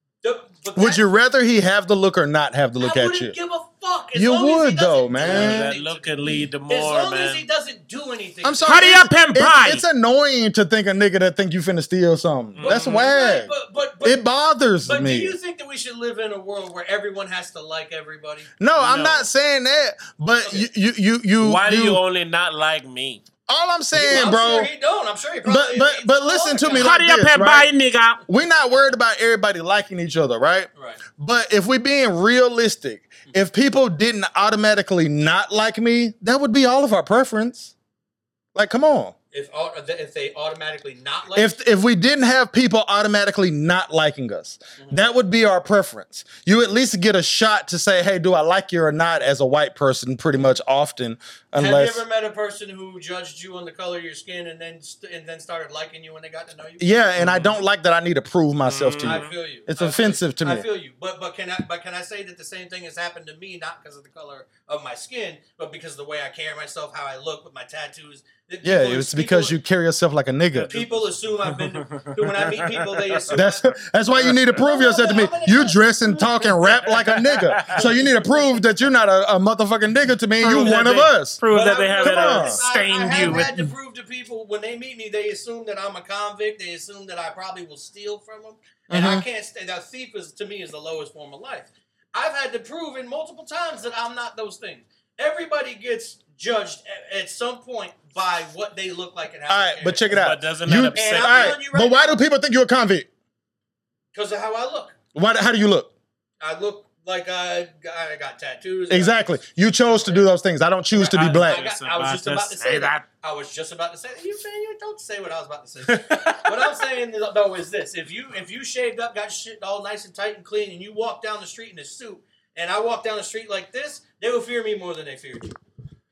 The- but Would that- you rather he have the look or not have the look I at wouldn't you? give a fuck. as You long as he would, though, doesn't do man. anything that to look me. can lead to As more, long as man. he doesn't do anything. I'm to sorry. Hurry it's- up and it's- buy. It's, annoying to think a nigga that think you finna steal something. That's me. Right, whack. But but but, It bothers but do me. you think that we should live in a world where everyone has to like everybody? no, I'm No. not saying that. But Okay. you, you, you, you. Why do you All only not like me? I'm saying, I'm bro. sure he don't. I'm sure he but probably. but but listen to me. Like Hurry up this, and right? buy, nigga. We're not worried about everybody liking each other, right? Right. Hmm. But if we're being realistic, if people didn't automatically not like me, that would be all of our preference. Like, come on. If au- if they automatically not like If if we didn't have people automatically not liking us, Mm-hmm. that would be our preference. You at least get a shot to say, "Hey, do I like you or not?" As a white person, pretty much often, Have unless you ever met a person who judged you on the color of your skin and then st- and then started liking you when they got to know you? yeah. And I don't like that. I need to prove myself to Mm-hmm. Mm, I you. feel you. It's I feel offensive you. to I me. feel you, but but can I but can I say that the same thing has happened to me not because of the color of my skin, but because of the way I carry myself, how I look with my tattoos. That Yeah, people- it's because you people- carry yourself like a nigga. People assume I've been. To, when I meet people, they assume That's that's why you need to prove yourself to me. You dress and talk and rap like a nigga, so you need to prove that you're not a, a motherfucking nigga to me. and Prove You that one of they- us. Prove But that they I- have Come not on. I, I stained have you had to with. prove to people when they meet me, they assume that I'm a convict. They assume that I probably will steal from them, and I can't stand that. Thief is to me is the lowest form of life. I've had to prove in multiple times that I'm not those things. Everybody gets judged at, at some point by what they look like and how. All right, but check it out. But doesn't You- that all upset And I'm right, telling you right but why do people think you're a convict? because of how I look. Why? How do you look? I look like I I got tattoos. Exactly. You chose to do those things. I don't choose to be I- I, black. got- I was just about to say that. I was just about to say that. You man, you don't say what I was about to say. what I'm saying though is this: if you if you shaved up, got shit all nice and tight and clean, and you walk down the street in a suit, and I walk down the street like this, they will fear me more than they feared you.